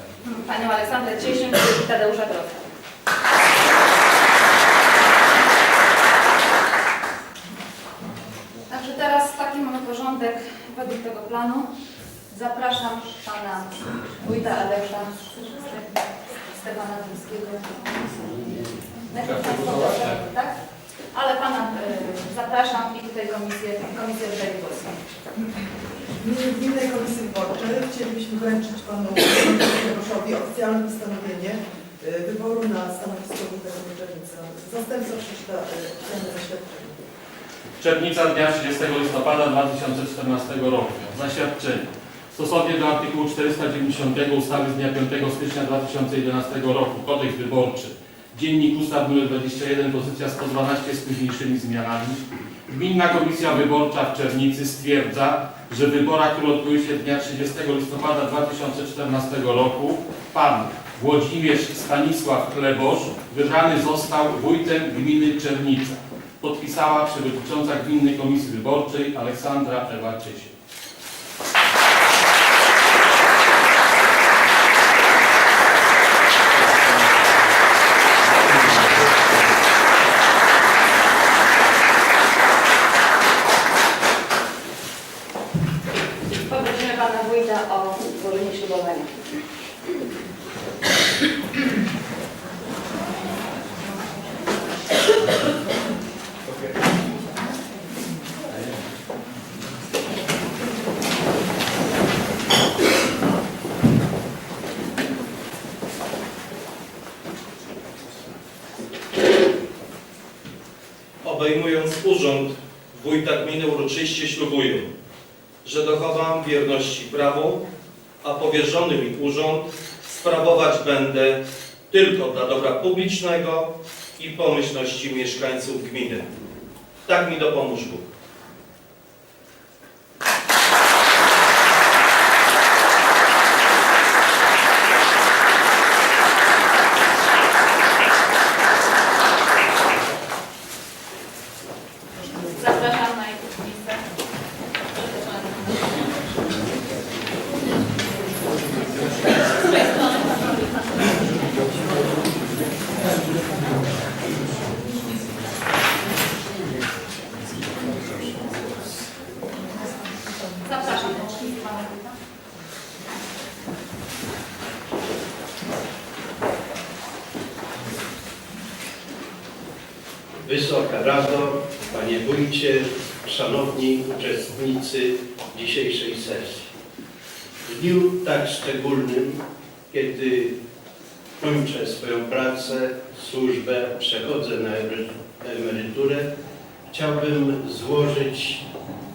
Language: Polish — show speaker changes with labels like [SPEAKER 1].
[SPEAKER 1] panią Aleksandrę Ciesień i Tadeusza Grocha. Także teraz taki mamy porządek według tego planu. Zapraszam pana wójta Aleksa Stefana Dymskiego. Najpierw państwo proszę, tak? Ale pana y, zapraszam i tutaj komisję, komisję głos.
[SPEAKER 2] W imieniu Gminnej Komisji Wyborczej chcielibyśmy wręczyć Panu Grzegorzowi oficjalne postanowienie y, wyboru na stanowisko wójta Czernica. Zastępca przeczyta y, oficjalne zaświadczenie.
[SPEAKER 3] Czernica dnia 30 listopada 2014 roku. Zaświadczenie. Stosownie do artykułu 490 ustawy z dnia 5 stycznia 2011 roku Kodeks Wyborczy Dziennik Ustaw nr 21 pozycja 112 z późniejszymi zmianami Gminna Komisja Wyborcza w Czernicy stwierdza, że w wyborach, które odbyły się dnia 30 listopada 2014 roku Pan Włodzimierz Stanisław Klebosz wybrany został wójtem gminy Czernica. Podpisała przewodnicząca Gminnej Komisji Wyborczej Aleksandra Ewa Ciesiek.
[SPEAKER 1] Poprosimy pana wójta o złożenie ślubowania.
[SPEAKER 4] Obejmując urząd wójta gminy uroczyście ślubuję, że dochowam wierności prawu, a powierzony mi urząd sprawować będę tylko dla dobra publicznego i pomyślności mieszkańców gminy. Tak mi dopomóż Bóg.
[SPEAKER 1] Zapraszam na miejsce. Z tej strony. Zapraszam do miejsca pana wójta.
[SPEAKER 5] Wysoka Rado, Panie Wójcie, Szanowni uczestnicy dzisiejszej sesji. W dniu tak szczególnym, kiedy kończę swoją pracę, służbę, przechodzę na emery- emeryturę, chciałbym złożyć